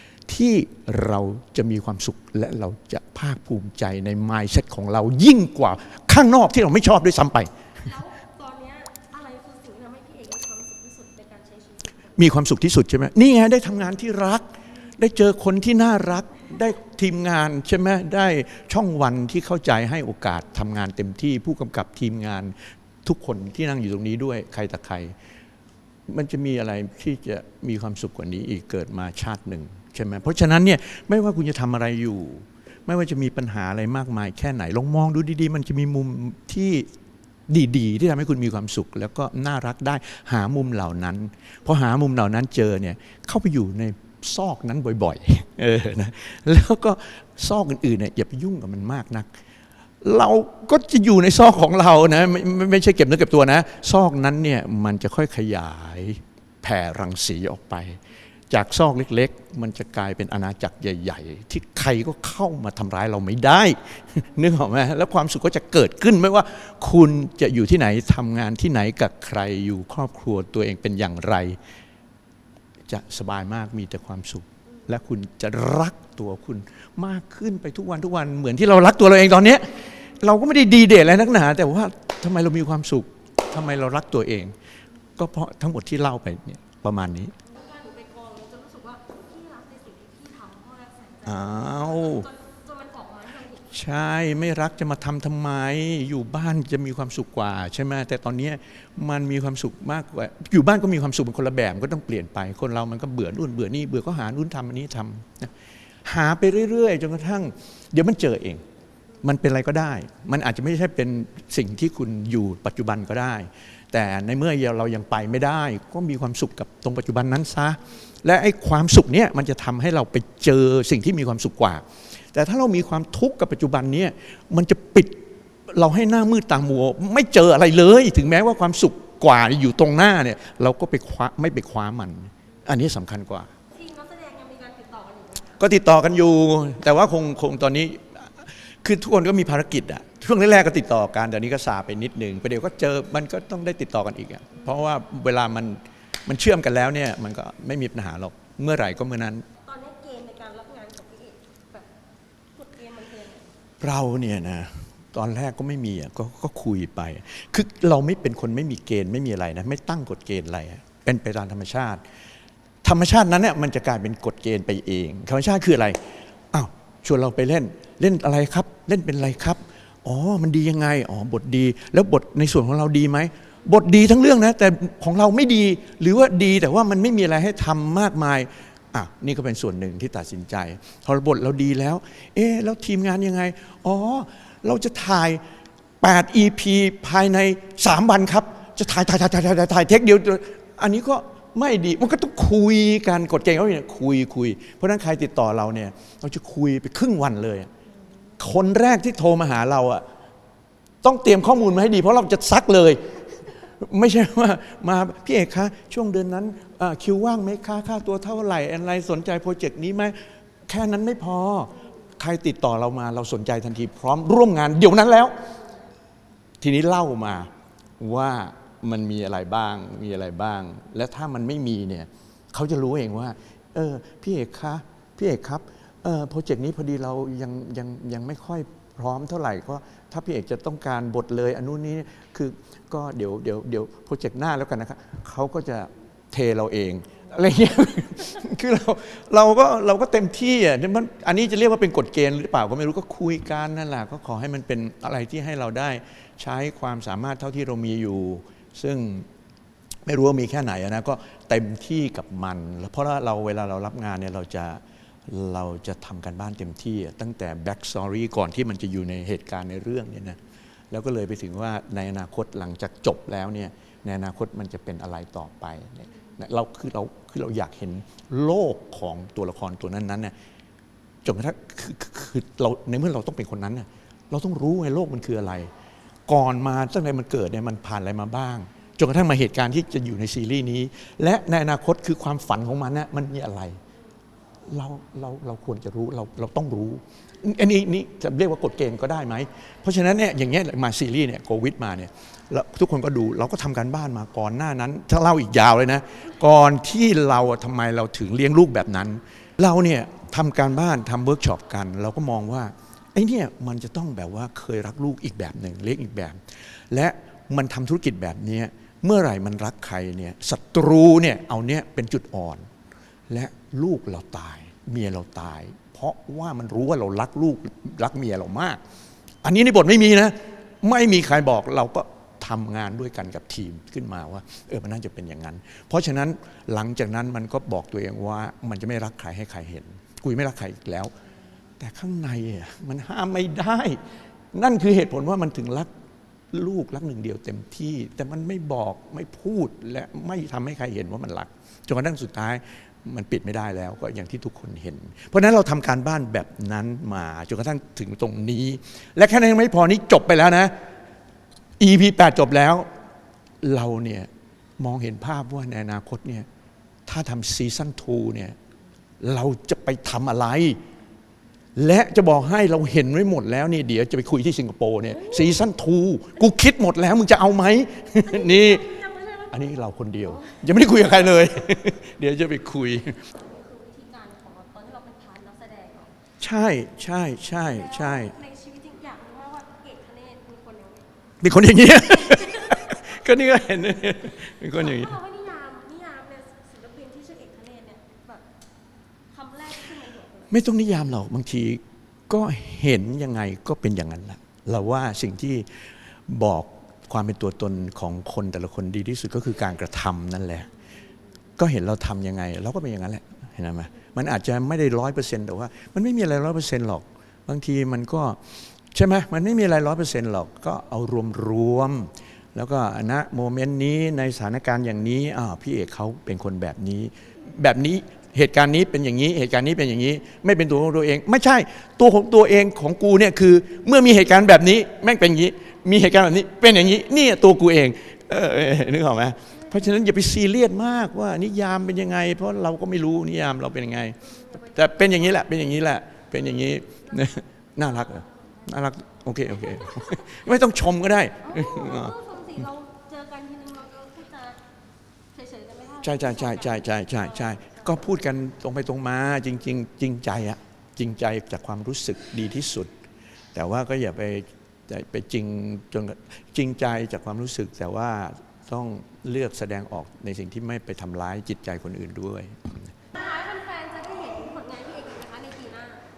ที่เราจะมีความสุขและเราจะภาคภูมิใจใน mindset ของเรายิ่งกว่าข้างนอกที่เราไม่ชอบด้วยซ้ำไปแล้วตอนเนี้ยอะไรคือสิ่งที่ทำให้พี่เอกมีความสุขที่สุดในการใช้ชีวิตมีความสุขที่สุดใช่ไหมนี่ไงได้ทำงานที่รัก ได้เจอคนที่น่ารักได้ทีมงานใช่ไหมได้ช่องวันที่เข้าใจให้โอกาสทำงานเต็มที่ผู้กำกับทีมงานทุกคนที่นั่งอยู่ตรงนี้ด้วยใครแต่ใคร มันจะมีอะไรที่จะมีความสุขกว่านี้อีกเกิดมาชาติหนึ่งใช่ไหมเพราะฉะนั้นเนี่ยไม่ว่าคุณจะทำอะไรอยู่ ไม่ว่าจะมีปัญหาอะไรมากมายแค่ไหนลองมองดูดีๆ มันจะมีมุมที่ดีๆ ที่ทำให้คุณมีความสุข แล้วก็น่ารักได้หามุมเหล่านั้นพอหามุมเหล่านั้นเจอเนี่ยเข้าไปอยู่ใน ซอกนั้นบ่อยๆเออนะแล้วก็ซอกอื่นๆเนี่ยอย่าไปยุ่งกับมันมากนัก เราก็จะอยู่ในซอกของเรานะไม่ไม่ไม่ใช่เก็บเนื้อเก็บตัวนะ ซอกนั้นเนี่ยมันจะค่อยขยายแผ่รังสีออกไป จากซอกเล็กๆ มันจะกลายเป็นอาณาจักรใหญ่ ๆ ที่ใครก็เข้ามาทำร้ายเราไม่ได้นึกออกไหมแล้วความสุขก็จะเกิดขึ้นไม่ว่า คุณจะอยู่ที่ไหนทำงานที่ไหนกับใครอยู่ครอบครัวตัวเองเป็นอย่างไร จะสบายมากมีแต่ความสุข และคุณจะรักตัวคุณมากขึ้นไปทุกวันทุกวันเหมือนที่เรารักตัวเราเองตอนเนี้ยเราก็ไม่ได้ดีเด่นอะไรนักหนา แต่ว่าทำไมเรามีความสุขทำไมเรารักตัวเอง ก็เพราะทั้งหมดที่เล่าไปเนี่ยประมาณนี้การหนูไปกองแล้วจะรู้สึกว่าพี่รักในสิ่งที่พี่ทำเพราะรักแสนใจอ้าว ใช่ไม่รักจะมาทำทำไม อยู่บ้านจะมีความสุขกว่าใช่ไหมแต่ตอนนี้มันมีความสุขมากกว่า อยู่บ้านก็มีความสุขเป็นคนละแบบก็ต้องเปลี่ยนไป คนเรามันก็เบื่อนู่นเบื่อนี่เบื่อก็หานู่นทำอันนี้ทำหาไปเรื่อยๆจนกระทั่ง เดี๋ยวมันเจอเอง มันเป็นอะไรก็ได้ มันอาจจะไม่ใช่เป็นสิ่งที่คุณอยู่ปัจจุบันก็ได้ แต่ในเมื่อเรายังไปไม่ได้ ก็มีความสุขกับตรงปัจจุบันนั้นซะ และไอ้ความสุขเนี้ยมันจะทำให้เราไปเจอสิ่งที่มีความสุขกว่า แต่ถ้าเรามีความทุกข์กับปัจจุบันเนี้ยมันจะปิดเราให้หน้ามืดตามัว ไม่เจออะไรเลย ถึงแม้ว่าความสุขกว่าอยู่ตรงหน้าเนี่ย เราก็ไปคว้าไม่ไปคว้ามัน อันนี้สำคัญกว่าทีมนักแสดงยังมีการติดต่อกันอยู่ไหมก็ติดต่อกันอยู่ แต่ว่าคงคงตอนนี้ คือทุกคนก็มีภารกิจอะช่วงแรกๆก็ติดต่อกันเดี๋ยวนี้ก็ซาไปนิดนึงประเดี๋ยวก็เจอมันก็ต้องได้ติดต่อกันอีกอะเพราะว่าเวลามันมันเชื่อมกันแล้วเนี่ย มันก็ไม่มีปัญหาหรอกเมื่อไหร่ก็เมื่อนั้น เราเนี่ยนะตอนแรกก็ไม่มีอะก็ก็คุยไป คือเราไม่เป็นคนไม่มีเกณฑ์ไม่มีอะไรนะไม่ตั้งกฎเกณฑ์อะไร เป็นไปตามธรรมชาติ ธรรมชาตินั้นเนี่ยมันจะกลายเป็นกฎเกณฑ์ไปเอง ธรรมชาติคืออะไรอ้าวชวนเราไปเล่นเล่นอะไรครับ เล่นเป็นอะไรครับอ๋อมันดียังไงอ๋อบทดี แล้วบทในส่วนของเราดีไหมบทดีทั้งเรื่องนะแต่ของเราไม่ดีหรือว่าดีแต่ว่ามันไม่มีอะไรให้ทำมากมาย อะนี่ก็เป็นส่วนหนึ่งที่ตัดสินใจพอบทเราดีแล้ว เอ๊แล้วทีมงานยังไง อ๋อ เราจะถ่าย 8 EP ภายใน 3 วันครับ จะถ่ายถ่ายถ่ายถ่ายถ่ายถ่ายเทคเดียว อันนี้ก็ไม่ดี มันก็ต้องคุยกันกฎเกณฑ์เขาเนี่ยคุยคุย เพราะนั้นใครติดต่อเราเนี่ย เราจะคุยไปครึ่งวันเลย คนแรกที่โทรมาหาเราอะต้องเตรียมข้อมูลมาให้ดี เพราะเราจะซักเลย ไม่ใช่ว่ามาพี่เอกคะช่วงเดือนนั้น คิวว่างไหมคะค่าตัวเท่าไหร่อะไรสนใจโปรเจกต์นี้ไหมแค่นั้นไม่พอ ใครติดต่อเรามาเราสนใจทันทีพร้อมร่วมงานเดี๋ยวนั้นแล้ว ทีนี้เล่ามาว่ามันมีอะไรบ้างมีอะไรบ้าง และถ้ามันไม่มีเนี่ยเขาจะรู้เองว่า เออพี่เอกคะพี่เอกครับเออโปรเจกต์นี้พอดีเรายังยังยังไม่ค่อยพร้อมเท่าไหร่ก็ถ้าพี่เอกจะต้องการบทเลยอันนู้นนี้คือก็เดี๋ยวเดี๋ยวเดี๋ยวโปรเจกต์หน้าแล้วกันนะครับเขาก็จะ เทเราเองอะไรเงี้ย คือเราเราก็เราก็เต็มที่อะนี่ยมันอันนี้จะเรียกว่าเป็นกฎเกณฑ์หรือเปล่าก็ไม่รู้ก็คุยกันนั่นแหละก็ขอให้มันเป็นอะไรที่ให้เราได้ใช้ความสามารถเท่าที่เรามีอยู่ ซึ่งไม่รู้ว่ามีแค่ไหนนะก็เต็มที่กับมันแล้วเพราะว่าเราเวลาเรารับงานเนี่ยเราจะเราจะทำกันบ้านเต็มที่ ตั้งแต่ back story ก่อนที่มันจะอยู่ในเหตุการณ์ในเรื่องเนี่ยนะแล้วก็เลยไปถึงว่าในอนาคตหลังจากจบแล้วเนี่ยในอนาคตมันจะเป็นอะไรต่อไปเนี่ย เราคือเราคือเราอยากเห็นโลกของตัวละครตัวนั้นๆเนี่ยจนกระทั่งคือคือเราในเมื่อเราต้องเป็นคนนั้นน่ะเราต้องรู้ไงโลกมันคืออะไร ก่อนมาตั้งแต่มันเกิดเนี่ยมันผ่านอะไรมาบ้างจนกระทั่งมาเหตุการณ์ที่จะอยู่ในซีรีส์นี้ และในอนาคตคือความฝันของมันน่ะมันมีอะไร เราเราเราควรจะรู้เราเราต้องรู้ อันนี้นี่จะเรียกว่ากฎเกณฑ์ก็ได้ไหม เพราะฉะนั้นเนี่ยอย่างเงี้ยมาซีรีส์เนี่ยโควิดมาเนี่ยแล้วทุกคนก็ดูเราก็ทำการบ้านมาก่อนหน้านั้น ถ้าเล่าอีกยาวเลยนะ ก่อนที่เราอะทำไมเราถึงเลี้ยงลูกแบบนั้น เราเนี่ยทำการบ้านทำเวิร์กช็อปกัน เราก็มองว่าไอ้นี่มันจะต้องแบบว่าเคยรักลูกอีกแบบหนึ่งเลี้ยงอีกแบบ และมันทำธุรกิจแบบนี้เมื่อไหร่มันรักใครเนี่ยศัตรูเนี่ยเอาเนี่ยเป็นจุดอ่อน และลูกเราตาย เมียเราตาย เพราะว่ามันรู้ว่าเรารักลูกรักเมียเรามาก อันนี้ในบทไม่มีนะ ไม่มีใครบอกเราก็ทำงานด้วยกันกับทีมขึ้นมาว่า เออมันน่าจะเป็นอย่างนั้น เพราะฉะนั้นหลังจากนั้นมันก็บอกตัวเองว่ามันจะไม่รักใครให้ใครเห็น กุยไม่รักใครอีกแล้ว แต่ข้างในมันห้ามไม่ได้ นั่นคือเหตุผลว่ามันถึงรักลูกรักหนึ่งเดียวเต็มที่ แต่มันไม่บอกไม่พูดและไม่ทำให้ใครเห็นว่ามันรักจนกระทั่งสุดท้าย มันปิดไม่ได้แล้วก็อย่างที่ทุกคนเห็น เพราะฉะนั้นเราทำการบ้านแบบนั้นมาจนกระทั่งถึงตรงนี้ และแค่นั้นยังไม่พอนี้จบไปแล้วนะ EP 8จบแล้ว เราเนี่ยมองเห็นภาพว่าในอนาคตเนี่ยถ้าทำซีซั่น2เนี่ยเราจะไปทำอะไร และจะบอกให้เราเห็นไว้หมดแล้วนี่เดี๋ยวจะไปคุยที่สิงคโปร์เนี่ยซีซั่นทูกูคิดหมดแล้วมึงจะเอาไหมนี่ อันนี้เราคนเดียว ยังไม่ได้คุยกับใครเลย เดี๋ยวจะไปคุยคือวิธีการของเราตอนที่เราเป็นพาร์ทนักแสดงเนาะใช่ใช่ใช่ใช่แล้วในชีวิตจริงอยากรู้ว่าว่าเอกคเนศเป็นคนยังไงเป็นคนอย่างเงี้ย ก็นี่ก็เห็นเป็นคนอย่างนี้ ถ้าเราให้นิยามนิยามเนี่ยศิลปินที่ชื่อเอกธเนศเนี่ยแบบคำแรกที่มันหัวเลยไม่ต้องนิยามหรอกบางทีก็เห็นยังไงก็เป็นอย่างนั้นแหละเราว่าสิ่งที่บอก ความเป็นตัวตนของคนแต่ละคนดีที่สุดก็คือการกระทำนั่นแหละ ก็เห็นเราทำยังไง เราก็เป็นอย่างนั้นแหละเห็นไหมมันอาจจะไม่ได้ร้อยเปอร์เซ็นต์แต่ว่า มันไม่มีอะไรร้อยเปอร์เซ็นต์หรอก บางทีมันก็ใช่ไหมมันไม่มีอะไรร้อยเปอร์เซ็นต์หรอกก็เอารวมๆแล้วก็ณโมเมนต์นี้ในสถานการณ์อย่างนี้อ่าพี่เอกเขาเป็นคนแบบนี้ แบบนี้เหตุการณ์นี้เป็นอย่างนี้ เหตุการณ์นี้เป็นอย่างนี้ ไม่เป็นตัวของตัวเอง ไม่ใช่ตัวของตัวเองของกูเนี่ยคือ เมื่อมีเหตุการณ์แบบนี้แม่งเป็นอย่างนี้ มีเหตุการณ์แบบนี้เป็นอย่างนี้นี่ตัวกูเองเออเออนึกออกไหมเพราะฉะนั้นอย่าไปซีเรียสมากว่านิยามเป็นยังไง เพราะเราก็ไม่รู้นิยามเราเป็นยังไง แต่เป็นอย่างนี้แหละเป็นอย่างนี้แหละ เป็นอย่างนี้น่ารักเหรอน่ารักโอเคโอเค ไม่ต้องชมก็ได้เอ้าเราชมสิเราเจอกันทีนึงเราก็พูดจาเฉยๆกันไม่ได้ใช่ใช่ใช่ใช่ใช่ใช่ใช่ก็พูดกันตรงไปตรงมาจริงๆจริงใจอะจริงใจจากความรู้สึกดีที่สุด แต่ว่าก็อย่าไป ไปจริงจนจริงใจจากความรู้สึก แต่ว่าต้องเลือกแสดงออกในสิ่งที่ไม่ไปทำร้ายจิตใจคนอื่นด้วยท้ายแฟนๆจะได้เห็นผลงานพี่เอกอีกไหมคะในปีหน้า